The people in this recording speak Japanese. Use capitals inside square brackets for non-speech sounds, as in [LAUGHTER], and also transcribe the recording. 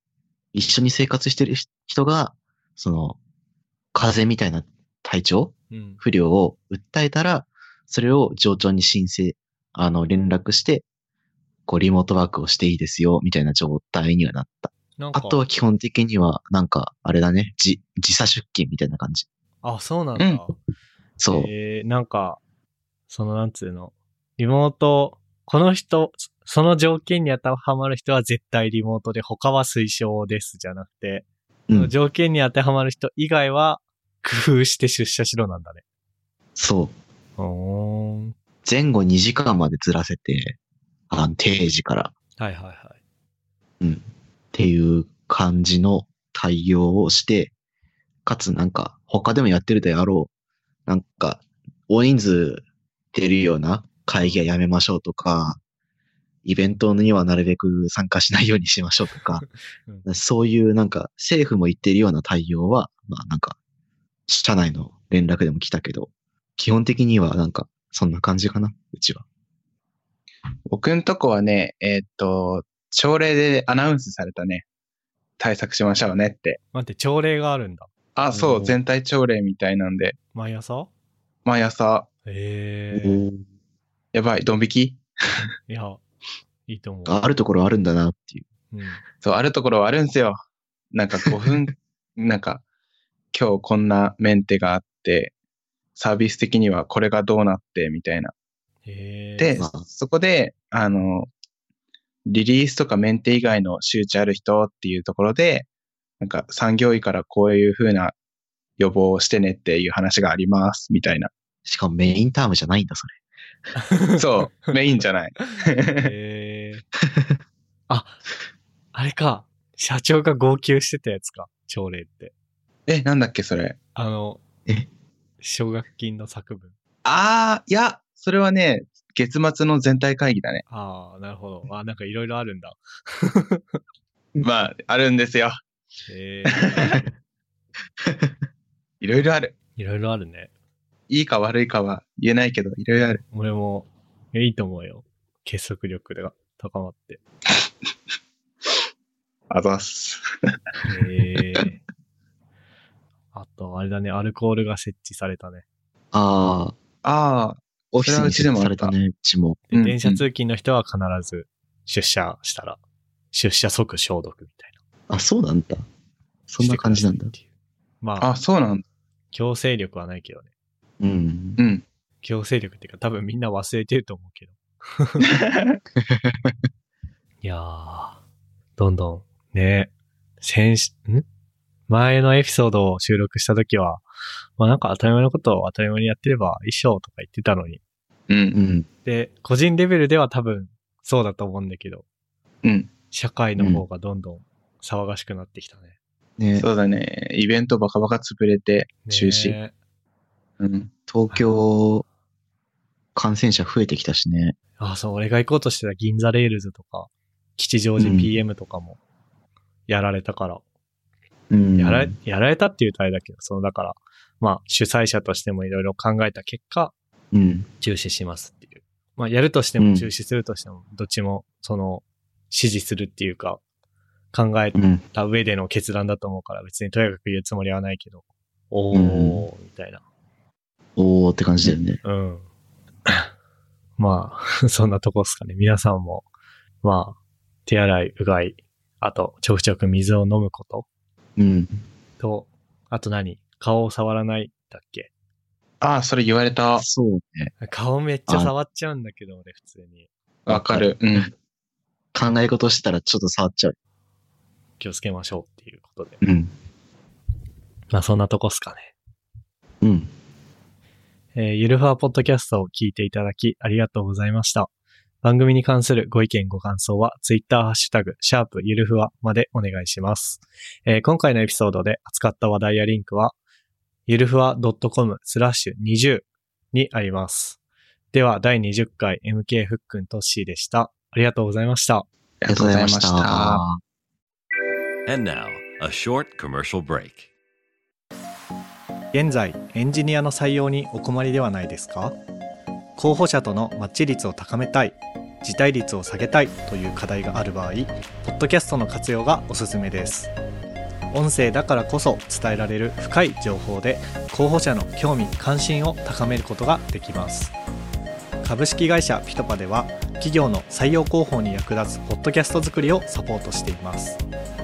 一緒に生活してる人が、その、風邪みたいな体調うん。不良を訴えたら、それを上長に申請、あの、連絡して、こう、リモートワークをしていいですよ、みたいな状態にはなった。なんか、あとは基本的には、なんか、あれだね、じ、時差出勤みたいな感じ。あ、そうなんだ。うんそう。えー、なんか、そのなんつうの、リモート、この人、そその条件に当てはまる人は絶対リモートで、他は推奨ですじゃなくて、うんその条件に当てはまる人以外は工夫して出社しろなんだね。そう。おーん。前後2時間までずらせて、あの定時から、はいはいはい。、うん、っていう感じの対応をして、かつなんか他でもやってるであろう、なんか大人数出るような会議はやめましょうとか、イベントにはなるべく参加しないようにしましょうとかうそういうなんか政府も言ってるような対応は、まあなんか、社内の連絡でも来たけど、基本的にはなんかそんな感じかな、うちは。僕んとこはね、えーっと、朝礼でアナウンスされたね。対策しましょうねって。待って、朝礼があるんだ。あ、そうう、ん全体朝礼みたいなんで、毎朝毎朝、ええー、やばい、ドン引きいや、いいと思う。あるところあるんだなっていう。うん。そう、あるところはあるんすよ。なんか5分、 [LAUGHS] なんか、今日こんなメンテがあって、サービス的にはこれがどうなって、みたいな。ええー。でまあ、そこで、あの、リリースとかメンテ以外の周知ある人っていうところで、なんか産業医からこういう風な予防をしてねっていう話があります、[LAUGHS] みたいな。しかもメインタームじゃないんだ、それ。そう、メインじゃない。へえ。あ、あれか。社長が号泣してたやつか。朝礼って。え、なんだっけ、それ。あのえ、奨学金の作文。あー、いや、それはね、月末の全体会議だね。ああ、なるほど。あ、なんかいろいろあるんだ。まあ、あるんですよ。へえ。 [LAUGHS] いろいろある。いろいろあるね。いいか悪いかは言えないけど、いろいろある。俺も、いやいいと思うよ。結束力が高まって。あざっす。へえ。あと、あれだね、アルコールが設置されたね。ああ、あー、オフィスに設置されたそね、うちも。でうん電車通勤の人は必ず出社したら、出社即消毒みたいな。あ、そうなんだ。そんな感じなんだし。てくさいっていう。まあ、あ、そうなんだ。強制力はないけどね。うんう。ん。強制力っていうか多分みんな忘れてると思うけど。 [LAUGHS] いやー、どんどん、ね、先し、ん前のエピソードを収録した時は、まあなんか当たり前のことを当たり前にやってれば衣装とか言ってたのに。う。うんん。で、個人レベルでは多分そうだと思うんだけど、うん。社会の方がどんどん騒がしくなってきたね。ね、そうだね。イベントバカバカ潰れて、中止。ねうん。東京、感染者増えてきたしね。あ、そう、俺が行こうとしてた銀座レールズとか、吉祥寺 PM とかも、やられたから。うんやられ、やられたっていうとあれだけど、その、だから、まあ、主催者としてもいろいろ考えた結果、うん。中止しますっていう。まあ、やるとしても中止するとしても、どっちも、その、支持するっていうか、考えうん。た上での決断だと思うから、別にとやかく言うつもりはないけど、おうー、みたいな。おーって感じだよね。うん。 [LAUGHS] まあ、 [LAUGHS] そんなとこっすかね。皆さんも、まあ、手洗い、うがい、あと、ちょくちょく水を飲むことうん。と、あと何顔を触らないだっけああ、それ言われた。そうね。 [LAUGHS] 顔めっちゃ触っちゃうんだけど、俺普通に。わかる。うん。考え事してたらちょっと触っちゃう。気をつけましょうっていうことで。うん。まあそんなとこっすかね。うん。えーゆるふわポッドキャストを聞いていただきありがとうございました。番組に関するご意見ご感想は、ツイッターハッシュタグ、シャープゆるふわまでお願いします。えー今回のエピソードで扱った話題やリンクは、ゆるふわ .com スラッシュ20にあります。では、第20回 MK ふっくんとっしーでした。ありがとうございました。あありがとうございましりがとうございましたた。 And now, a short commercial break. 現在エンジニアの採用にお困りではないですか候補者とのマッチ率を高めたい辞退率を下げたいという課題がある場合ポッドキャストの活用がおすすめです音声だからこそ伝えられる深い情報で候補者の興味関心を高めることができます株式会社ピトパでは企業の採用広報に役立つポッドキャスト作りをサポートしています